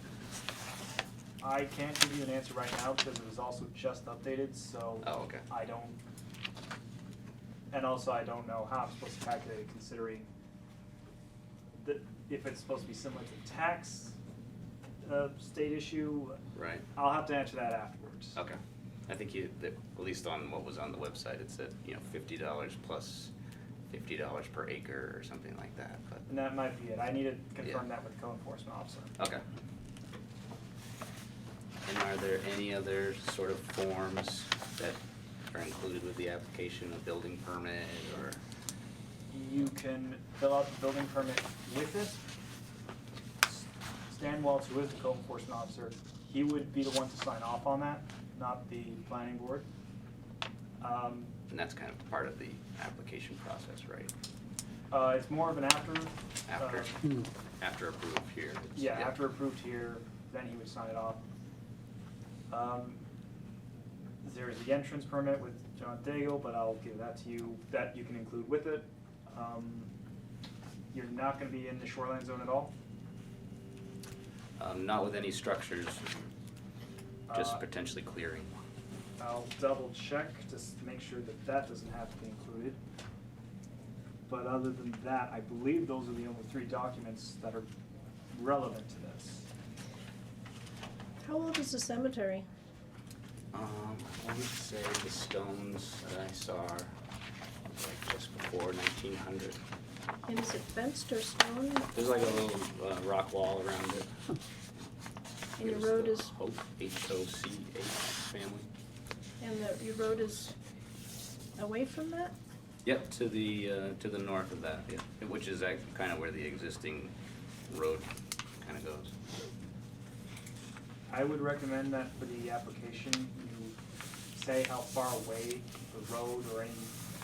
I can't give you an answer right now because it was also just updated, so Oh, okay. I don't, and also I don't know how I'm supposed to calculate it considering that if it's supposed to be similar to tax, uh, state issue, Right, I'll have to answer that afterwards. okay. I think you, that- at least on what was on the website, it said, you know, fifty dollars plus fifty dollars per acre or something like that, but, And that might be it. I need to confirm Yeah. that with the co-enforcement officer. okay. And are there any other sort of forms that are included with the application, a building permit or? You can fill out the building permit with this. Stan Waltz, who is the code enforcement officer, he would be the one to sign off on that, not the planning board. Um, And that's kind of part of the application process, right? uh, it's more of an after. After, uh, Hmm. after approved here. Yeah, after approved here, then he would sign it off. Um, There is the entrance permit with John Daigle, but I'll give that to you, that you can include with it. Um, You're not gonna be in the shoreline zone at all. Um, not with any structures, Uh, just potentially clearing. I'll double check, just to make sure that that doesn't have to be included. But other than that, I believe those are the only three documents that are relevant to this. How old is the cemetery? Um, I would say the stones that I saw are like just before nineteen hundred. And is it fenced or stone? There's like a little, uh, rock wall around it. And It your was road the is, Hope, H O C H family. and the, your road is away from that? Yep, to the, uh, to the north of that, yeah, which is act, kind of where the existing road kind of goes. I would recommend that for the application, you say how far away the road or any,